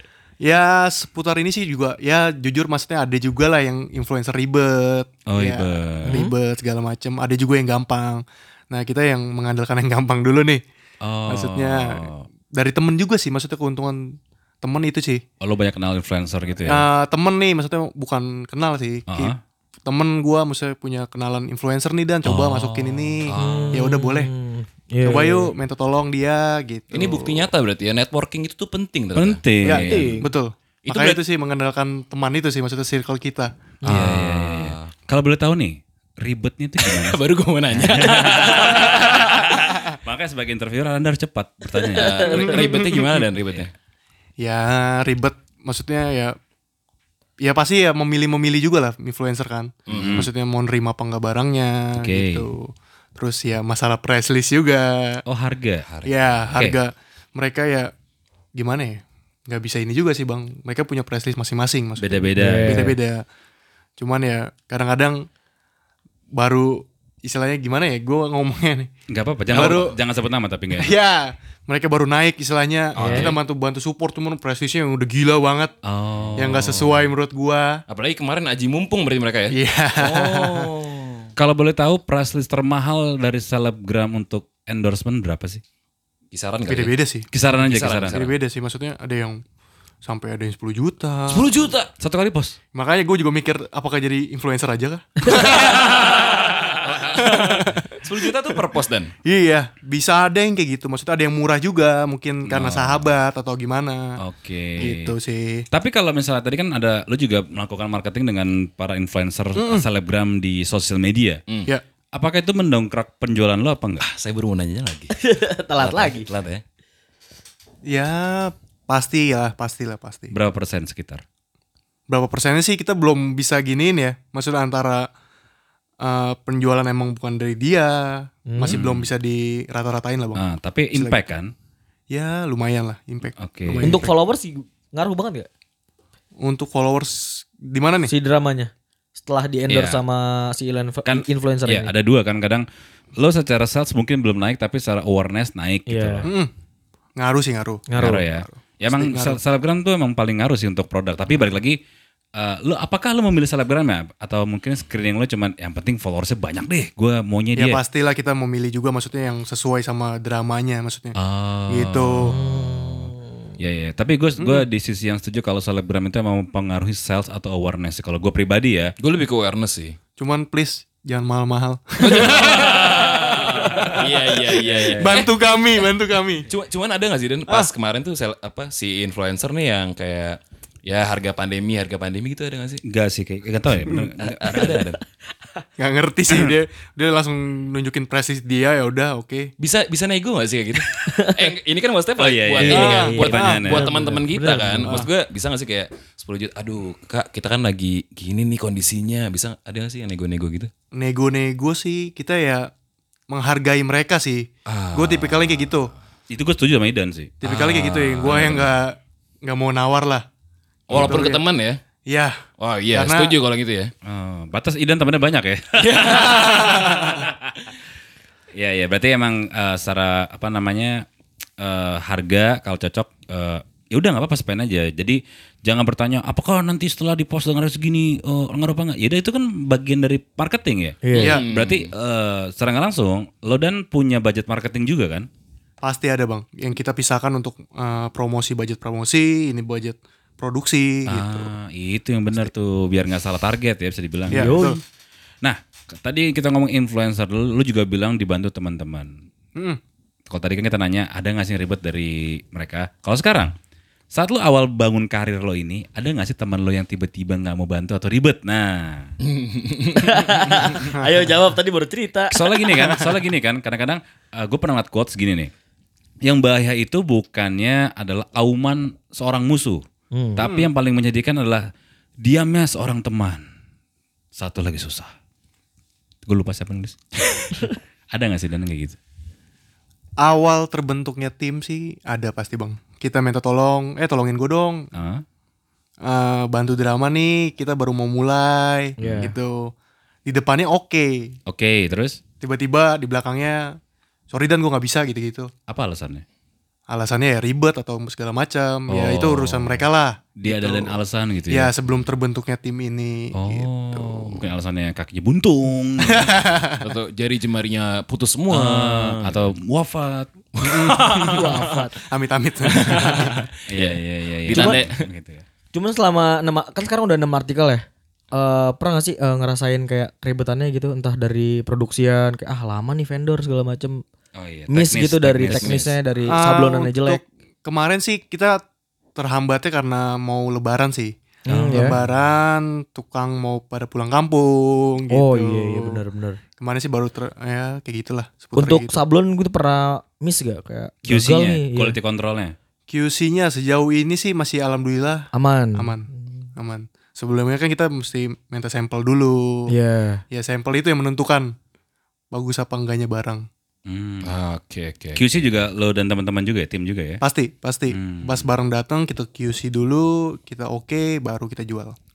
Ya seputar ini sih juga ya jujur maksudnya ada juga lah yang influencer ribet, Oh, ya, ribet. ribet segala macem. Ada juga yang gampang. Nah kita yang mengandalkan yang gampang dulu nih. Oh. Maksudnya dari temen juga sih, maksudnya keuntungan temen itu sih. Oh, lo banyak kenal influencer gitu ya Nah, temen nih maksudnya bukan kenal sih. Ki- Uh-huh. Temen gua maksudnya punya kenalan influencer nih dan Oh. coba masukin ini. Ah. Ya udah boleh. Iya, Coba iya, yuk minta tolong dia gitu. Ini bukti nyata berarti ya networking itu tuh penting. ternyata. penting Iya, Ya, betul. Itu Makanya berarti- itu sih mengandalkan teman itu sih maksudnya circle kita. Iya, iya, iya. Kalau boleh tahu nih, ribetnya itu gimana? Baru gue mau nanya. Makanya sebagai interviewer Anda harus cepat bertanya. Eh, ri- ribetnya gimana dan ribetnya? Ya ribet maksudnya ya ya pasti ya memilih-memilih juga lah influencer kan. Maksudnya mau nerima apa enggak barangnya Oke. gitu. Terus ya masalah price list juga. Oh harga. Ya harga mereka ya gimana ya? Nggak bisa ini juga sih bang. Mereka punya price list masing-masing maksudnya. Beda-beda. beda-beda. Cuman ya kadang-kadang baru istilahnya gimana ya gue ngomongnya nih. Enggak apa-apa, jangan Baru- jangan sebut nama tapi enggak. ya mereka baru naik istilahnya iya. kita bantu bantu support cuman prestisnya yang udah gila banget Oh. yang nggak sesuai menurut gua. Apalagi kemarin Aji Mumpung berarti mereka ya. Iya. Kalau boleh tahu price list termahal dari selebgram untuk endorsement berapa sih? Kisaran kali ya? Beda-beda sih. Kisaran aja Kisaran, kisaran. Beda-beda sih maksudnya ada yang sampai ada yang 10 juta. 10 juta satu kali post. Makanya gue juga mikir apakah jadi influencer aja kah? 10 juta tuh per post dan. iya, bisa ada yang kayak gitu. Maksudnya ada yang murah juga, mungkin karena sahabat atau gimana. Oh. Oke. Gitu sih. Tapi kalau misalnya tadi kan ada lu juga melakukan marketing dengan para influencer selebgram di sosial media. Ya. Apakah itu mendongkrak penjualan lo apa enggak? Ah, Saya baru mau nanya lagi. Telat lagi. Telat ya. Ya, pasti ya, pastilah pasti. Berapa persen sekitar? berapa persennya sih kita belum bisa giniin ya maksudnya antara eh, penjualan emang bukan dari dia masih belum bisa dirata-ratain lah bang Ah, tapi impact kan? ya lumayan lah impact Oke. Lumayan. Untuk followers sih ngaruh banget gak untuk followers di mana nih si dramanya? Setelah di Iya. endorse sama si ilan- Kan- influencer Iya, ini. ada dua kan kadang lo secara sales mungkin belum naik tapi secara awareness naik gitu loh. Iya. Mm-mm. Hmm. ngaruh sih ngaruh Ngaruh. Ngaruh ya. Ya emang sel- selebgram tuh emang paling ngaruh sih untuk produk. Tapi balik lagi, eh, lo apakah lo memilih selebgram ya? Atau mungkin screening lo cuman yang penting followersnya banyak deh. Gue maunya ya dia. pastilah kita memilih juga maksudnya yang sesuai sama dramanya maksudnya gitu Ya ya. Tapi gue gua di sisi yang setuju kalau selebgram itu emang mempengaruhi sales atau awareness. Kalau gue pribadi ya, Gue lebih ke awareness sih. cuman please jangan mahal-mahal Iya iya iya. iya. bantu kami bantu kami Cuma, cuman ada gak sih dan Ah. pas kemarin tuh sel- apa si influencer nih yang kayak ya harga pandemi harga pandemi gitu ada gak sih? enggak sih kayak enggak tahu ya. bener nggak? Ada ada. ada. nggak ngerti sih dia dia langsung nunjukin prestis dia ya udah oke Bisa bisa nego gak sih kayak gitu? eh, ini kan maksudnya buat Oh, iya, buat iya, ini iya, kan, iya, buat, pertanyaannya. buat teman-teman kita kan. Maksud gue bisa gak sih kayak 10 juta. Aduh, Kak, kita kan lagi gini nih kondisinya. Bisa ada gak sih yang nego-nego gitu? Iya, nego-nego sih kita ya menghargai mereka sih. Gue Ah. tipikalnya kayak gitu. Itu gue setuju sama Idan sih. Tipikalnya kayak Ah. gitu ya. Gue yang nggak nggak mau nawar lah. iya. Walaupun ke teman ya. Ya, Oh iya, Karena- setuju kalau gitu ya. Oh, batas Idan temennya banyak ya. Ya ya, berarti emang eh, secara apa namanya eh, harga kalau cocok eh, ya udah nggak apa-apa sepain aja. Jadi jangan bertanya apakah nanti setelah di post dengan harga segini eh, ngaruh apa enggak. Ya udah, itu kan bagian dari marketing ya. Iya. Berarti eh, secara nggak langsung lo dan punya budget marketing juga kan? pasti ada bang. Yang kita pisahkan untuk eh, promosi budget promosi, ini budget produksi. gitu. Ah, itu yang benar tuh biar nggak salah target ya bisa dibilang. Ya, betul. Nah, k- tadi kita ngomong influencer, lu, lu juga bilang dibantu teman-teman. Mm. Kalau tadi kan kita nanya ada nggak sih yang ribet dari mereka? Kalau sekarang, saat lu awal bangun karir lo ini, ada nggak sih teman lo yang tiba-tiba nggak mau bantu atau ribet? Nah, Ayo jawab tadi baru cerita. soalnya gini kan, soalnya gini kan, kadang-kadang gue pernah ngeliat quotes gini nih. Yang bahaya itu bukannya adalah auman seorang musuh, tapi yang paling menjadikan adalah diamnya seorang teman. Satu lagi susah. Gue lupa siapa yang nulis. Ada gak sih Dan yang kayak gitu? Awal terbentuknya tim sih ada pasti bang. Kita minta tolong, eh tolongin gue dong, Ah, eh, bantu drama nih. Kita baru mau mulai, Iya. gitu. Di depannya oke, Oke, terus tiba-tiba di belakangnya, sorry dan gue nggak bisa gitu-gitu. apa alasannya? alasannya ya ribet atau segala macam ya Oh. itu urusan mereka lah Dia ada dan alasan gitu ya Iya. ya? sebelum terbentuknya tim ini oh, gitu. mungkin alasannya kakinya buntung Atau jari jemarinya putus semua. ah, atau wafat. amit-amit Eh, Iya iya iya. iya. Ditandai. gitu ya. Cuman selama enam kan sekarang udah 6 artikel ya. Eh pernah gak sih eh, ngerasain kayak keribetannya gitu entah dari produksian kayak ah lama nih vendor segala macem Oh iya. miss teknis, gitu dari teknis. teknisnya dari Ah, sablonannya untuk jelek kemarin sih kita terhambatnya karena mau lebaran sih. Hmm, ya. lebaran, tukang mau pada pulang kampung gitu. Oh iya iya benar-benar. Kemarin sih baru ter- ya kayak gitulah. seputar Untuk gitu. sablon gue tuh pernah miss gak kayak gagal nih, QC-nya, iya. quality control-nya. QC-nya sejauh ini sih masih alhamdulillah aman. aman. Hmm. Aman. Sebelumnya kan kita mesti minta sampel dulu. Iya. Ya sampel itu yang menentukan bagus apa enggaknya barang. Hmm. Ah, Oke oke. QC juga lo dan teman-teman juga ya, tim juga ya. Pasti, pasti. Hmm. Pas barang datang kita QC dulu, kita oke, baru kita jual.